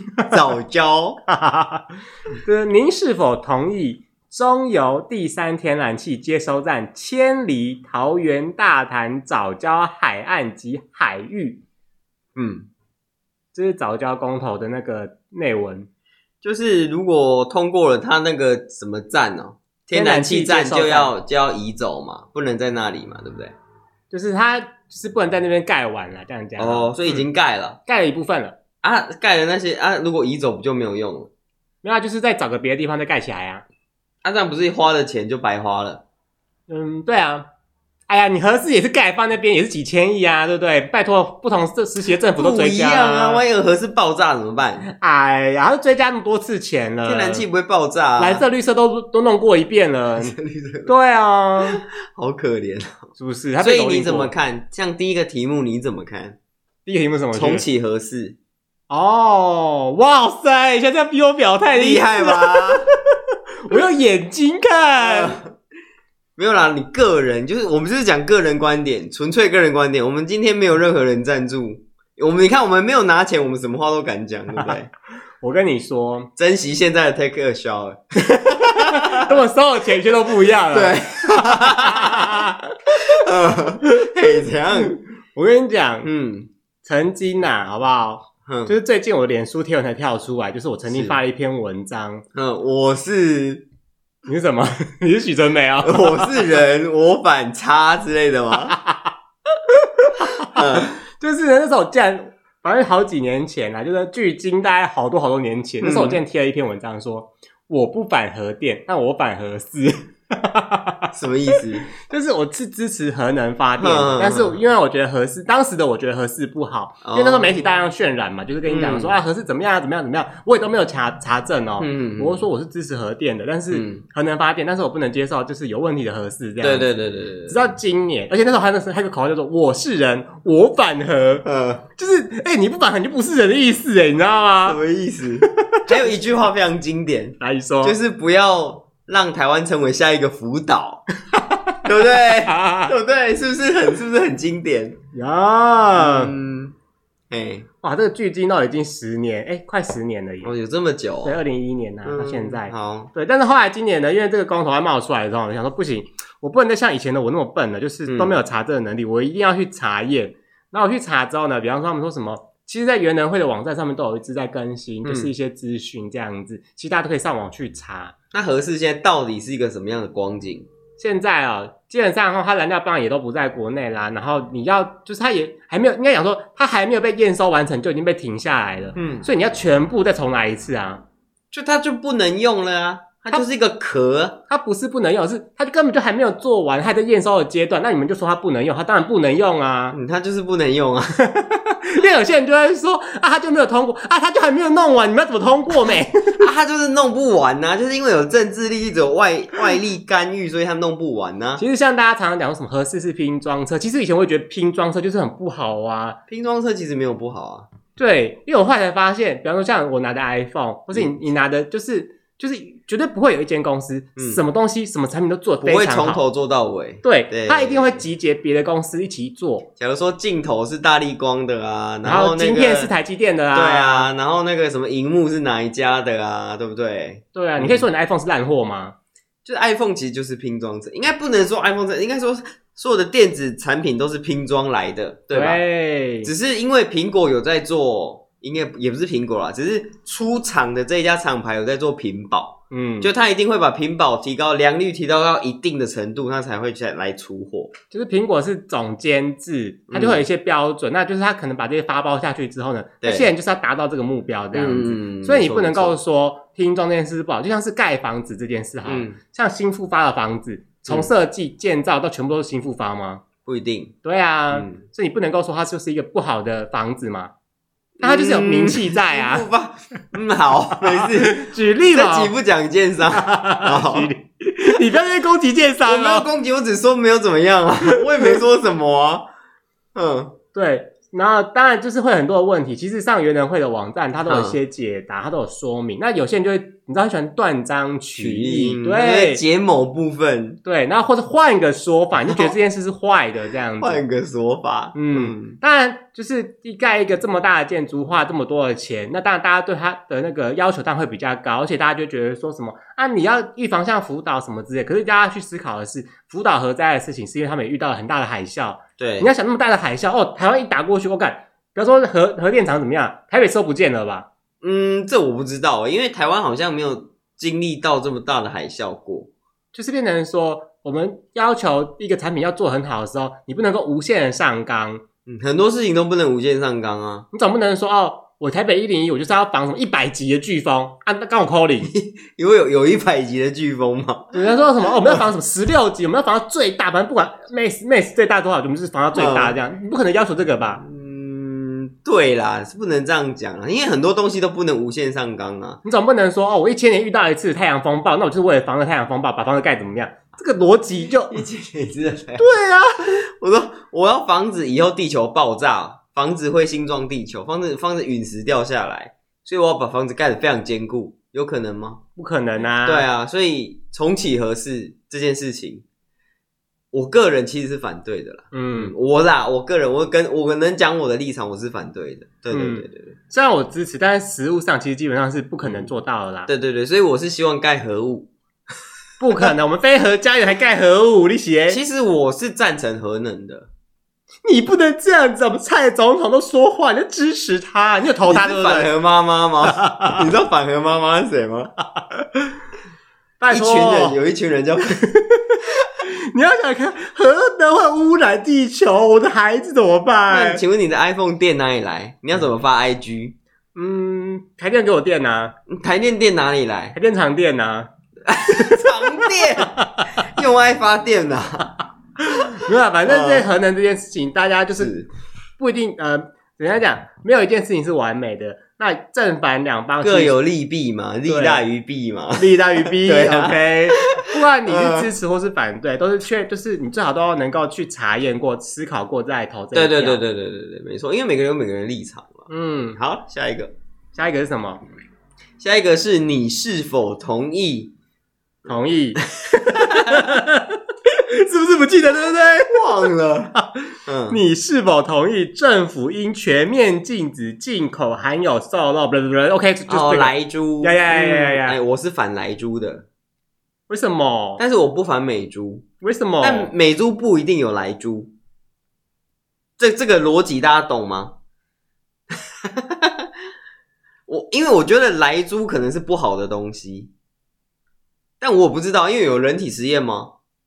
早教。 哈哈哈， 就是您是否同意中油第三天然气接收站迁离桃园大潭早礁海岸及海域？嗯，这是早礁公投的那个内文。就是如果通过了他那个什么站哦，天然气站就要就要移走嘛，不能在那里嘛，对不对？就是它就是不能在那边盖完了，这样讲嗯哦，所以已经盖了、盖了一部分了，啊，盖了那些啊，如果移走不就没有用了？没有啊，就是再找个别的地方再盖起来啊。啊，这样不是花的钱就白花了？嗯，对啊。哎呀，你合适也是盖放那边也是几千亿啊，对不对？拜托，不同时时期的政府都不追一加、样啊，万一有核试爆炸怎么办？哎呀，都追加那么多次钱了，天然气不会爆炸、啊，蓝色、绿色都都弄过一遍了。绿色，对啊， 好可怜。是不是？他所被以蹂躏你过怎么？看？像第一个题目你怎么看？第一个题目是什么？重启合适，哦，哇塞！现在逼我表态，厉害？ 吧？我用眼睛看。嗯没有啦，你个人就是我们就是讲个人观点，纯粹个人观点。我们今天没有任何人赞助，我们你看我们没有拿钱，我们什么话都敢讲，对不 对？我跟你说， 珍惜现在的 take a shower，跟我收的钱却都不一样了。对，呃 嘿，怎样？我跟你讲，嗯曾经呐、好不好？哼就是最近我脸书贴文才跳出来，就是我曾经是发了一篇文章。嗯，我是你是什么？ 你是许纯美啊？我是人， 我反差之类的吗？嗯就是那时候我竟然，反正好几年前啊，就是距今大概好多好多年前，嗯那时候我竟然贴了一篇文章说，我不反核电，但我反核四。 什么意思？就是我是支持核能发电，嗯但是我因为我觉得核四当时的我觉得核四不好，哦因为那时候媒体大量渲染嘛，就是跟你讲说、嗯啊核四怎么样怎么样怎么样，我也都没有查查证哦。嗯，我是说我是支持核电的，但是嗯核能发电，但是我不能接受就是有问题的核四这样。对对对对对，直到今年，而且那时候还有那时候还有个口号叫做“我是人，我反 核呃”，，就是哎、你不反核你就不是人的意思哎，你知道什吗？么意 思？还有一句话非常经典，来，你说，就是不要让台湾成为下一个福 岛，对不对？ 啊对不对？是不是很是不是很经典？呀，嗯，哎，哇，这个距今到已经十年，哎，快十年了耶，哦，有这么久哦对，，二零一一年呐、啊到嗯现在，好，对，但是后来今年呢，因为这个光头还冒出来之后，我想说不行，我不能再像以前的我那么笨了，就是嗯都没有查证的能力，我一定要去查验。那我去查之后呢，比方说他们说什么，其实，在原能会的网站上面都有一直在更新，嗯就是一些资讯这样子，其实大家都可以上网去查。那合适现在到底是一个什么样的光景？现在啊、基本上的话，它燃料棒也都不在国内啦，然后你要就是它也还没有，应该讲说它还没有被验收完成就已经被停下来了，嗯，所以你要全部再重来一次啊。就它就不能用了啊，它就是一个壳，它不是不能用，是它根本就还没有做完，还在验收的阶段。那你们就说它不能用，它当然不能用 啊。嗯，它就是不能 用啊。因为有些人就会说啊，它就没有通过啊，它就还没有弄完，你们要怎么通 过没？啊，他就是弄不完呐、就是因为有政治力，一直有外外力干预，所以他弄不完啊呐、其实像大家常常讲说什么合适是拼装车，其实以前我也觉得拼装车就是很不好啊。拼装车其实没有不好啊，对，因为我后来才发现，比方说像我拿的 iPhone，或是你你拿的就是就是绝对不会有一间公司、嗯什么东西什么产品都做得不非会常从好。头做到尾。对，对它一定会集结别的公司一起做，假如说镜头是大力光的啊，然后后那个晶片是台积电的啊，对，啊，然后那个什么荧幕是哪一家的啊，对不对？对啊，你可以说你的 iPhone 是烂货吗？就是 iPhone 其实就是拼装车，应该不能说 iPhone 车，应该说所有的电子产品都是拼装来的，对吧？对只是因为苹果有在做，应该也不是苹果啦，只是出厂的这一家厂牌有在做屏保。嗯，就就他一定会把屏保提高，良率提高到一定的程度，他才会再来出货。就是苹果是总监制，嗯它就会有一些标准，那就是它可能把这些发包下去之后呢，那对些人就是要达到这个目标这样子，嗯所以你不能够没错说拼装这件事是不好，就像是盖房子这件事哈，嗯，像新复发的房子，从设计、建造到全部都是新复发吗？不一定。对啊，嗯所以你不能够说它就是一个不好的房子嘛，那它就是有名气在啊。不吧，嗯，好，没事。 举例嘛，这集不讲奸商， 好举例，你不要在那边攻击建我商没有哦。攻击，我只说没有怎么样 啊，我也没说什么啊。嗯，对，然后当然就是会很多的问题。其实上原能会的网站，它都有嗯一些解答，它都有说明。那有些人就会，你知道，很喜欢断章取义，嗯对解某部分，对，然后或者换个说法，你就觉得哦这件事是坏的这样换子。个说法。嗯，当然就是一盖一个这么大的建筑，花这么多的钱，那当然大家对它的那个要求当然会比较高，而且大家就觉得说什么啊，你要预防像福岛什么之类。可是大家去思考的是，福岛核灾的事情，是因为他们也遇到了很大的海啸，对，你要想那么大的海啸哦，台湾一打过去，我感，比方说核核电厂怎么样，台北市都不见了吧？嗯，这我不知道，因为台湾好像没有经历到这么大的海啸过。就是变成说，我们要求一个产品要做很好的时候，你不能够无限的上纲，嗯，很多事情都不能无限上纲啊。你总不能说哦，我台北一零一，我就是要防什么一百级的飓风啊，那刚我 calling，因为有有一百级的飓风嘛，有人说什么、哦、我们要防什么十六级，我们要防到最大，反正不管 max max 最大多少，我们就是防到最大这样，你不可能要求这个吧？嗯，对啦，是不能这样讲啊，因为很多东西都不能无限上纲啊。你总不能说哦，我一千年遇到一次太阳风暴，那我就是为了防着太阳风暴，把房子盖怎么样？这个逻辑就 一千年真 的太，对啊，我说我要防止以后地球爆炸，防止彗星撞地球，防止防止陨石掉下来，所以我要把房子盖得非常坚固，有可能吗？不可能啊，对啊，所以重启核试这件事情，我个人其实是反对的啦。嗯嗯，，我啦，我个人我跟我能讲我的立场，我是反对的。对对嗯对对对。虽然我支持，但是实物上其实基本上是不可能做到的啦，对对对，所以我是希望盖核武。不可能。我们非核家园还盖核武，你写其实我是赞成核能的，你不能这样子。我们蔡总统都说话，你就支持他，你就投他，你啊对是不反对？核妈妈吗？你 知道反核妈妈是谁吗？拜一托群人，有一群人叫 你要想看核能会污染地球，我的孩子怎么那办？请问你的 iPhone 电哪里来？你要怎么发哎 IG？嗯，台电给我电呐、台电电哪里来？ 台电厂电呐、啊长电 用爱发电啊呐、 没有啊，反正在核能这件事情，大家就是是不一定呃，怎样讲，没有一件事情是完美的。那正反两方各啊其实有利弊嘛，利大于弊嘛。利大于弊 对啊嗯，OK。不管你是支持或是反对，都是确，就是你最好都要能够去查验过、思考过再投这一对对票。对，对对对对，没错，因为每个人有每个人的立场嘛。嗯。好，下一个，下一个是什么？下一个是你是否同意？同意，是不是不记得？对不对？忘 了，嗯，你是否同意政府应全面禁止进口含有瘦肉？不不不，OK，就是这哦，个。莱猪，呀呀呀呀呀嗯哎，我是反莱猪的，为什么？但是我不反美猪，为什么？但美猪不一定有莱猪。这这个逻辑大家懂吗？ 我因为我觉得莱猪可能是不好的东西，但我不知道，因为有人体实验吗？